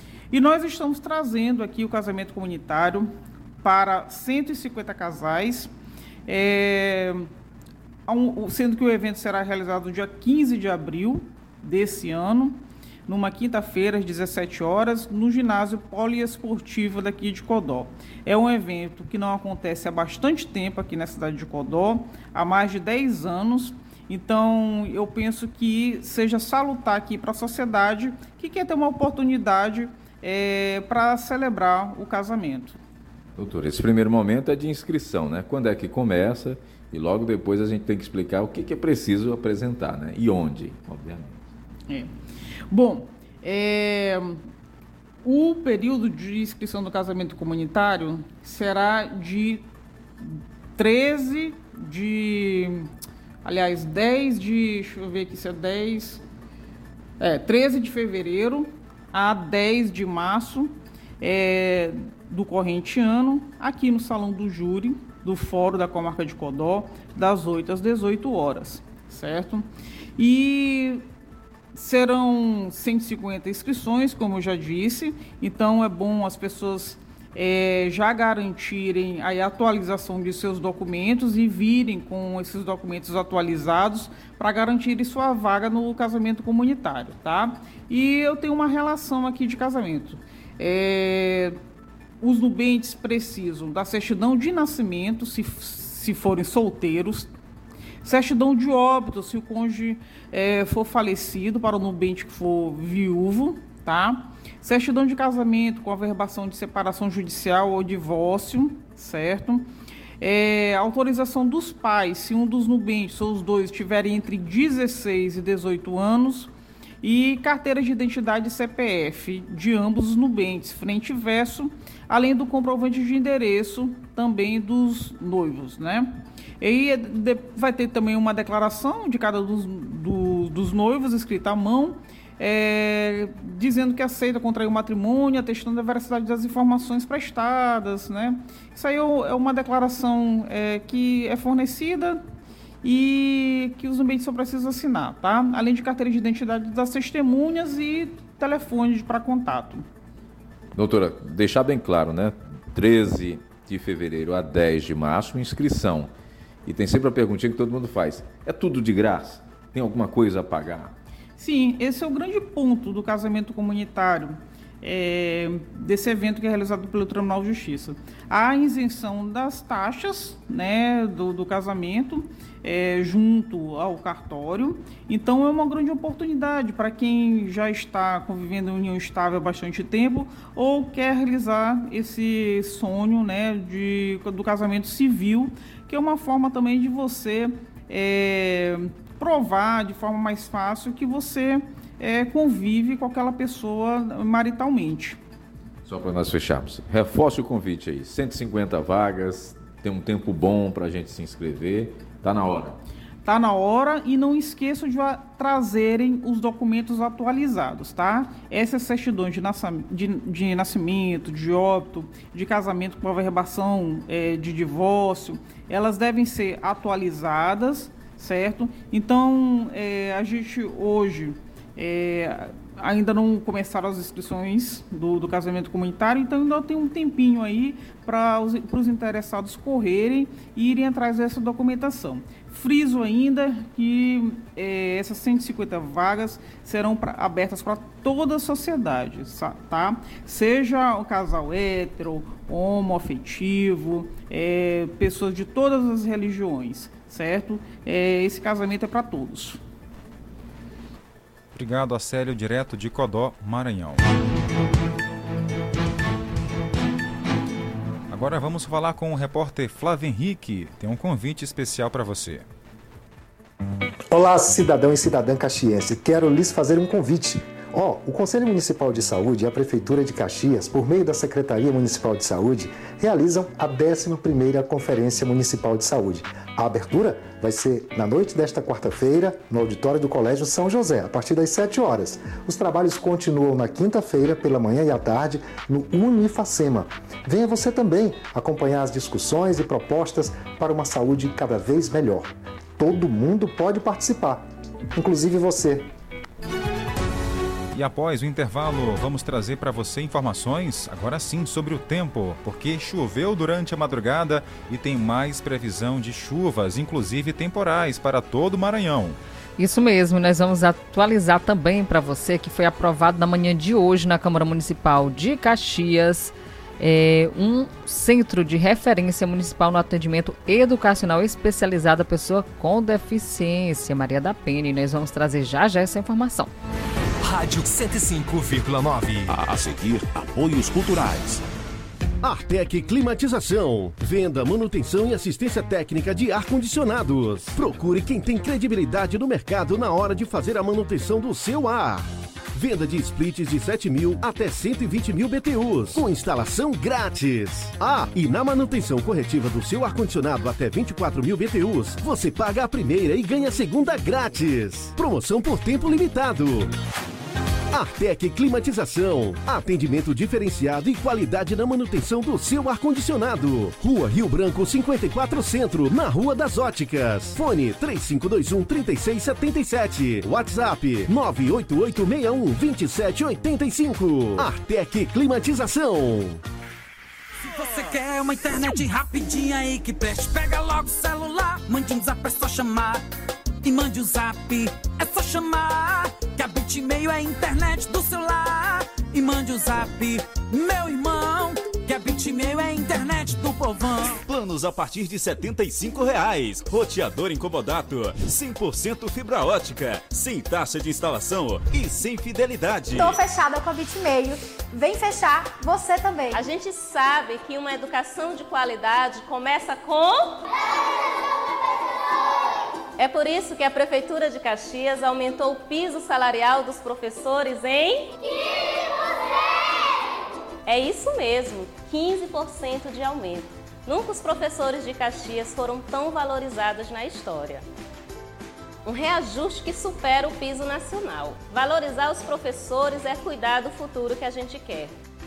E nós estamos trazendo aqui o casamento comunitário para 150 casais é, sendo que o evento será realizado no dia 15 de abril desse ano, numa quinta-feira, às 17 horas, no ginásio poliesportivo daqui de Codó. É um evento que não acontece há bastante tempo aqui na cidade de Codó, há mais de 10 anos. Então, eu penso que seja salutar aqui para a sociedade que quer ter uma oportunidade é, para celebrar o casamento. Doutor, esse primeiro momento é de inscrição, né? Quando é que começa e logo depois a gente tem que explicar o que, é preciso apresentar, né? E onde, obviamente. É. Bom, é, o período de inscrição do casamento comunitário será de 13 de. Aliás, 10 de. Deixa eu ver aqui se é 10. É, 13 de fevereiro a 10 de março. É, do corrente ano, aqui no Salão do Júri, do Fórum da Comarca de Codó, das 8 às 18 horas, certo? E serão 150 inscrições, como eu já disse, então é bom as pessoas é, já garantirem a atualização de seus documentos e virem com esses documentos atualizados para garantir sua vaga no casamento comunitário, tá? E eu tenho uma relação aqui de casamento. É, os nubentes precisam da certidão de nascimento, se, se forem solteiros, certidão de óbito, se o cônjuge é, for falecido, para o nubente que for viúvo, tá? Certidão de casamento com averbação de separação judicial ou divórcio, certo? É, autorização dos pais, se um dos nubentes ou os dois tiverem entre 16 e 18 anos, e carteira de identidade CPF de ambos os nubentes, frente e verso, além do comprovante de endereço também dos noivos, né? E vai ter também uma declaração de cada dos, do, dos noivos escrita à mão, é, dizendo que aceita contrair o matrimônio, atestando a veracidade das informações prestadas, né? Isso aí é, é uma declaração é, que é fornecida e que os ambientes só precisam assinar, tá? Além de carteira de identidade das testemunhas e telefone para contato. Doutora, deixar bem claro, né? 13 de fevereiro a 10 de março, inscrição. E tem sempre a perguntinha que todo mundo faz: é tudo de graça? Tem alguma coisa a pagar? Sim, esse é o grande ponto do casamento comunitário é, desse evento que é realizado pelo Tribunal de Justiça. A isenção das taxas né, do, do casamento é, junto ao cartório. Então, é uma grande oportunidade para quem já está convivendo em união estável há bastante tempo ou quer realizar esse sonho né, de, do casamento civil, que é uma forma também de você é, provar de forma mais fácil que você é, convive com aquela pessoa maritalmente. Só para nós fecharmos. Reforce o convite aí. 150 vagas, tem um tempo bom para a gente se inscrever. Está na hora. Está na hora e não esqueçam de trazerem os documentos atualizados, tá? Essas certidões de, de, de nascimento, de óbito, de casamento com averbação é, de divórcio, elas devem ser atualizadas, certo? Então, é, a gente hoje é, ainda não começaram as inscrições do, do, casamento comunitário, então ainda tem um tempinho aí para os interessados correrem e irem atrás dessa documentação. Friso ainda que é, essas 150 vagas serão pra, abertas para toda a sociedade, tá? Seja o casal hétero, homoafetivo, é, pessoas de todas as religiões, certo? É, esse casamento é para todos. Obrigado, Acélio, direto de Codó, Maranhão. Agora vamos falar com o repórter Flávio Henrique. Tem um convite especial para você. Olá, cidadão e cidadã caxiense. Quero lhes fazer um convite. Ó, oh, o Conselho Municipal de Saúde e a Prefeitura de Caxias, por meio da Secretaria Municipal de Saúde, realizam a 11ª Conferência Municipal de Saúde. A abertura vai ser na noite desta quarta-feira, no auditório do Colégio São José, a partir das 7 horas. Os trabalhos continuam na quinta-feira, pela manhã e à tarde, no Unifacema. Venha você também acompanhar as discussões e propostas para uma saúde cada vez melhor. Todo mundo pode participar, inclusive você. E após o intervalo, vamos trazer para você informações, agora sim, sobre o tempo, porque choveu durante a madrugada e tem mais previsão de chuvas, inclusive temporais, para todo o Maranhão. Isso mesmo, nós vamos atualizar também para você que foi aprovado na manhã de hoje na Câmara Municipal de Caxias. É, um centro de referência municipal no atendimento educacional especializado a pessoa com deficiência, Maria da Penha. E nós vamos trazer já já essa informação. Rádio 105,9. A seguir, apoios culturais. Artec Climatização. Venda, manutenção e assistência técnica de ar-condicionados. Procure quem tem credibilidade no mercado na hora de fazer a manutenção do seu ar. Venda de splits de 7 mil até 120 mil BTUs, com instalação grátis. Ah, e na manutenção corretiva do seu ar-condicionado até 24 mil BTUs, você paga a primeira e ganha a segunda grátis. Promoção por tempo limitado. Artec Climatização. Atendimento diferenciado e qualidade na manutenção do seu ar-condicionado. Rua Rio Branco 54 Centro, na Rua das Óticas. Fone 3521 3677. WhatsApp 98861 2785. Artec Climatização. Se você quer uma internet rapidinha aí que preste, pega logo o celular. Mande um zap, é só chamar. E mande um zap, é só chamar. A Bitmail é a internet do celular. E mande o um zap, meu irmão. Que a Bitmail é a internet do povão. Planos a partir de 75 reais. Roteador incomodato, 100% fibra ótica, sem taxa de instalação e sem fidelidade. Tô fechada com a Bitmeio. Vem fechar você também. A gente sabe que uma educação de qualidade começa com é por isso que a Prefeitura de Caxias aumentou o piso salarial dos professores em 15%. É isso mesmo, 15% de aumento. Nunca os professores de Caxias foram tão valorizados na história. Um reajuste que supera o piso nacional. Valorizar os professores é cuidar do futuro que a gente quer.